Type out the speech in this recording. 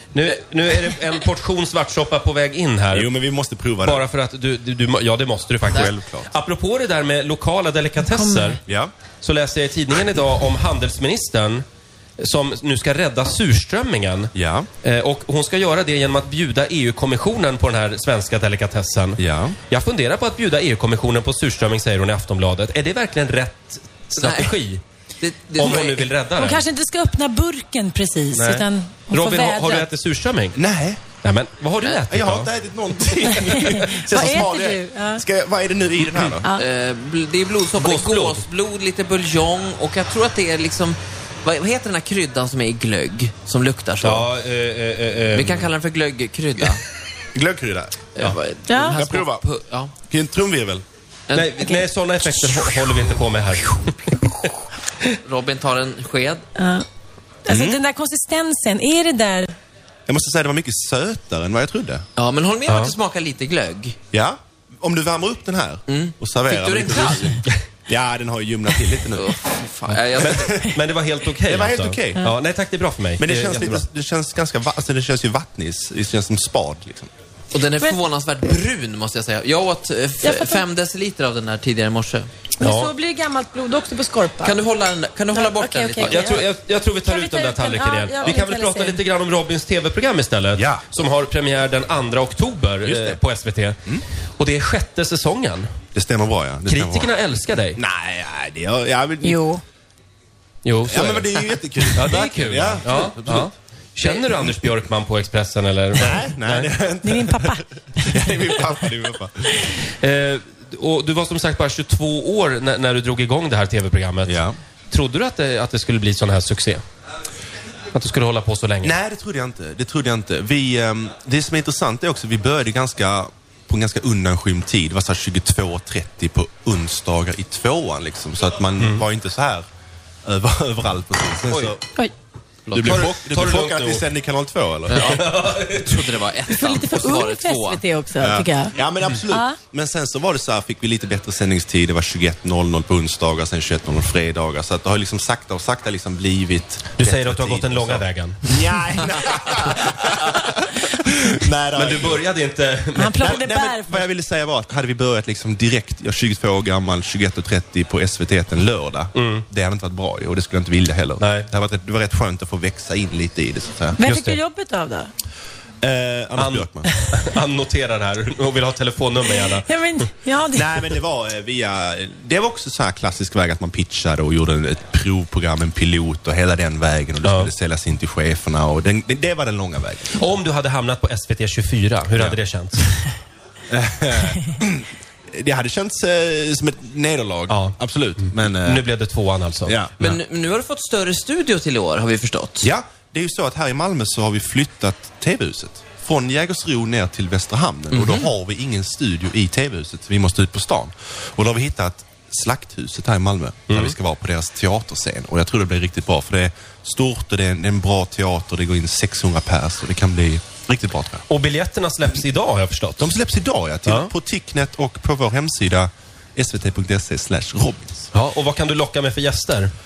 Nu, nu är det en portion svartsoppa på väg in här. Jo, men vi måste prova det. Bara för att du, du, du... Ja, det måste du faktiskt. Självklart. Apropå det där med lokala delikatesser Ja. så läser jag i tidningen idag om handelsministern som nu ska rädda surströmmingen. Ja. Eh, Och hon ska göra det genom att bjuda EU-kommissionen på den här svenska delikatessen. Ja. Jag funderar på att bjuda EU-kommissionen på surströmming, säger hon i Aftonbladet. Är det verkligen rätt strategi? Det, det Om tror hon jag- nu vill rädda Hon den. kanske inte ska öppna burken precis, Nej. utan hon får Robin, har, har du vädra. ätit surströmming? Nej. Nej, men vad har du ätit Jag har då? inte ätit någonting. Ser Vad så smal äter jag du? är. Ja. Ska jag, vad är det nu i den här då? Eh, bl- det är blodsoppa, det är Gåsblod. gåsblod, lite buljong och jag tror att det är liksom, vad vad heter den här kryddan som är i glögg, som luktar så? Ja, eh, eh, eh, eh. Vi kan kalla den för glöggkrydda. Eh, Glöggkrydda? ja. Ja. Jag provar. Ja. En trumvirvel? En, Nej, nej, sådana effekter hå- håller vi inte på med här. Robin tar en sked. Alltså den där konsistensen, är det där... Jag måste säga att det var mycket sötare än vad jag trodde. Ja, men håll med om att det smakar lite glögg. Ja. Mm. Om du värmer upp den här och serverar Fick du med den lite kall? russin. Ja, den har ju ljumnat till lite nu. Åh, fy fan. Ja, jag- Men det var helt okej Det var helt alltså. okej. Ja, nej tack, det är bra för mig. Men det är känns, jättebra. lite, det känns ganska va- alltså det känns ju vattnis. Det känns som spad liksom. Och den är Men- förvånansvärt brun måste jag säga. Jag åt eh, Jag f- fattar. fem deciliter av den här tidigare i morse. Men Ja. så blir gammalt blod också på skorpan. Kan du hålla, den, kan du hålla bort okej, den okej, lite? Jag tror, jag, jag tror vi tar Kan vi ut ta den där ut den? tallriken Ja, igen. jag vi vill kan väl inte prata heller se. lite grann om Robins TV-program istället. Ja. Som har premiär den 2 oktober eh, på SVT. Mm. Och det är sjätte säsongen. Det stämmer bra ja. Det stämmer Kritikerna bra. älskar dig. Nej, nej, det är... Ja, men, Jo. Jo, så ja, är men det. det är ju jättekul. Ja, det är kul. Ja, Ja, ja. Känner du Anders Björkman på Expressen eller? Nej, nej, det är inte. Det är min pappa. Det är min pappa. Det är min pappa. Eh, och du var som sagt bara 22 år när, när du drog igång det här TV-programmet. Ja. Trodde du att det, att det skulle bli sån här succé? Att du skulle hålla på så länge? Nej, det trodde jag inte. Det trodde jag inte. Vi, ehm, det som är intressant är också, vi började ganska på en ganska undanskymd tid. Det var så här 22.30 på onsdagar i tvåan liksom. Så att man var inte så här över, överallt precis. Sen Mm. Oj. så, Oj. du blev Tar du- chock- du tar blev du lugnt chockad att vi nu? sände i kanal 2 eller? Jag trodde det var ettan. Du är lite och så för var det ung för tvåan. SVT också, tycker jag. Ja men absolut. Ja. Men sen så var det så här, fick vi lite bättre sändningstid. Det var 21.00 på onsdagar, sen 21.00 fredagar. Så att det har liksom sakta och sakta liksom blivit Du säger bättre att du har gått tid den och långa så. vägen. Nej, nej. nej, det har Men jag du inte. började inte... Han plockade Nej, bär men vad jag ville säga var att hade vi börjat liksom direkt, jag är 22 år gammal, 21.30 på SVT en lördag. Det hade inte varit bra ju, och det skulle jag inte vilja heller. Nej. Det, hade varit, rätt- det var rätt skönt att få växa in lite i det så att säga. Vem Just fick du det. jobbet av då? Eh, Anders An- Björkman. Han noterar det här och vill ha telefonnummer gärna. Ja, men, ja, det, Nej men det var eh, via, det var också så här klassisk väg att man pitchade och gjorde en- ett provprogram, en pilot och hela den vägen och det Ja. skulle säljas in till cheferna och den, det, det var den långa vägen. Om du hade hamnat på SVT 24, hur hade det känts? Det hade känts eh, som ett nederlag, Ja. absolut. Men, eh, Nu blev det tvåan alltså. ja. Men nu- nu har du fått större studio till i år, har vi förstått. Ja, det är ju så att här i Malmö så har vi flyttat TV-huset. Från Jägersro ner till Västra hamnen och då har vi ingen studio i TV-huset. Vi måste ut på stan. Och då har vi hittat Slakthuset här i Malmö, där vi ska vara på deras teaterscen. Och jag tror det blir riktigt bra för det är stort och det är en, det är en bra teater. Det går in 600 pers och det kan bli riktigt bra tror jag. Och biljetterna släpps idag har jag förstått. De släpps idag ja, till, Ja. på Ticknet och på vår hemsida svt.se slash robins. Ja, och vad kan du locka med för gäster?